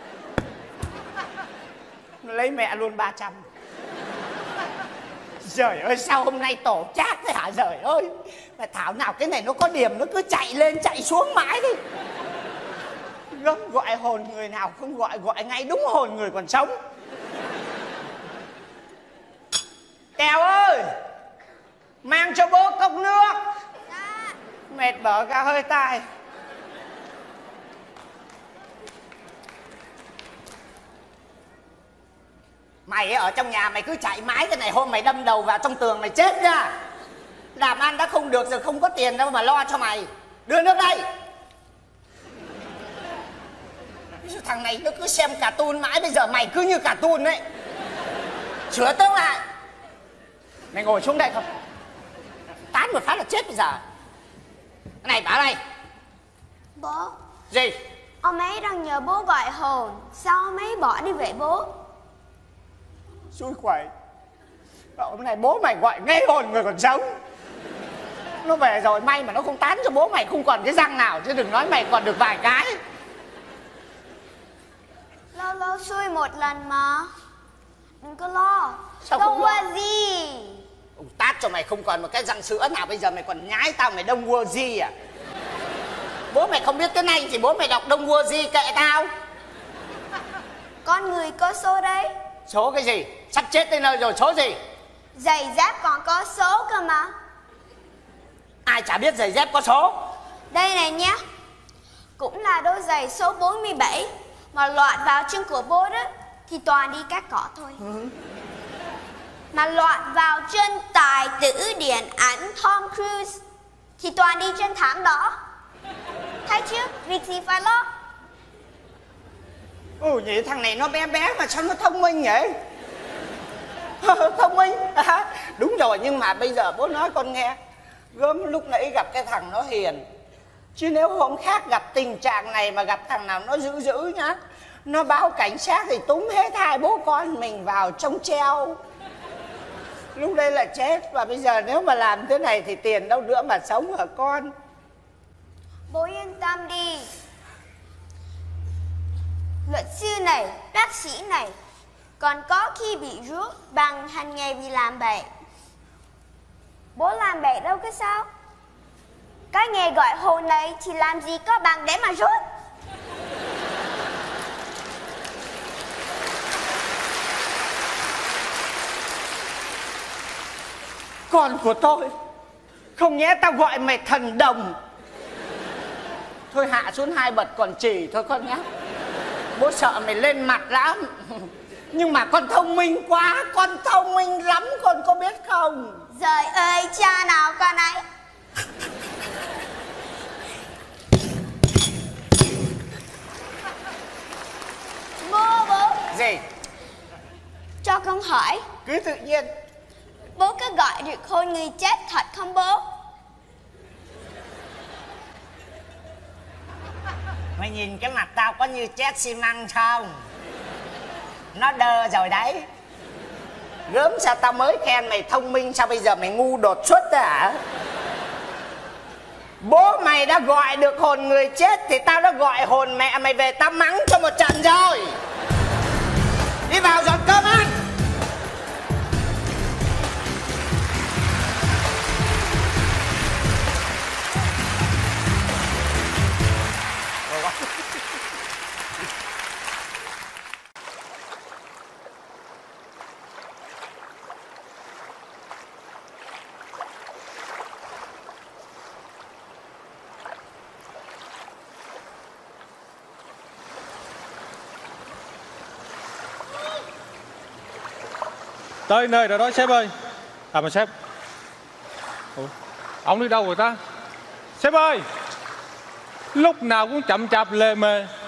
lấy mẹ luôn 300 Trời ơi, sao hôm nay tổ chát thế hả? Trời ơi, mà thảo nào cái này nó có điểm, nó cứ chạy lên, chạy xuống mãi đi. Gấp gọi hồn người nào không gọi gọi ngay đúng hồn người còn sống. Tèo ơi! Mang cho bố cốc nước. Mệt bở cả hơi tai. Mày ở trong nhà mày cứ chạy mãi cái này hôm mày đâm đầu vào trong tường mày chết ra Làm ăn đã không được rồi không có tiền đâu mà lo cho mày. Đưa nước đây. Thằng này nó cứ xem cả cartoon mãi bây giờ mày cứ như cả cartoon đấy Sửa tương lại. Mày ngồi xuống đây không Tán một phát là chết bây giờ. Này bảo này Bố. Gì? Ông ấy đang nhờ bố gọi hồn. Sao ông ấy bỏ đi vậy bố? Xui quẩy hôm nay bố mày gọi ngay hồn người còn sống. Nó về rồi may mà nó không tán cho bố mày không còn cái răng nào chứ đừng nói mày còn được vài cái. Lâu lâu xui một lần mà. Đừng có lo. Sao Đâu không lo? qua gì Cho mày không còn một cái răng sữa nào. Bây giờ mày còn nhái tao mày đông vua gì à? Bố mày không biết cái này thì bố mày đọc đông vua gì kệ tao. Con người có số đấy. Số cái gì? Sắp chết tới nơi rồi số gì? Giày dép còn có số cơ mà. Ai chả biết giày dép có số. Đây này nhé. Cũng là đôi giày số 47 Mà loạn vào chân của bố đó Thì toàn đi cắt cỏ thôi mà loạn vào chân tài tử điển ảnh Tom Cruise Thì toàn đi trên thảm đỏ. Thấy chứ, việc gì phải lo? Ừ nhỉ thằng này nó bé bé mà sao nó thông minh vậy? Thông minh. À, đúng rồi nhưng mà bây giờ bố nói con nghe. Gớm lúc nãy gặp cái thằng nó hiền. Chứ nếu hôm khác gặp tình trạng này mà gặp thằng nào nó dữ dữ nhá nó báo cảnh sát thì túm hết hai bố con mình vào trong treo lúc đây là chết. Và bây giờ nếu mà làm thế này thì tiền đâu nữa mà sống hả con? Bố yên tâm đi. Luật sư này, bác sĩ này Còn có khi bị rút bằng hành nghề vì làm bậy. Bố làm bậy đâu cái sao. Cái nghề gọi hồn này thì làm gì có bằng để mà rút con của tôi. Không nhẽ tao gọi mày thần đồng. Thôi hạ xuống hai bật còn chỉ thôi con nhé. Bố sợ mày lên mặt lắm. Nhưng mà con thông minh quá con thông minh lắm con có biết không? Trời ơi cha nào con ấy. Bố bố. Gì? Cho con hỏi. Cứ tự nhiên Bố có gọi được hôn người chết thật không bố? Mày nhìn cái mặt tao có như chết xi măng không? Nó đơ rồi đấy. Gớm sao tao mới khen mày thông minh, sao bây giờ mày ngu đột xuất thế hả? Bố mày đã gọi được hồn người chết thì tao đã gọi hồn mẹ mày về tao mắng cho một trận rồi. Đi vào dọn cơm ăn. Tới nơi rồi đó sếp ơi. À mà sếp. Ủa, Ông đi đâu rồi ta? Sếp ơi! Lúc nào cũng chậm chạp lề mề.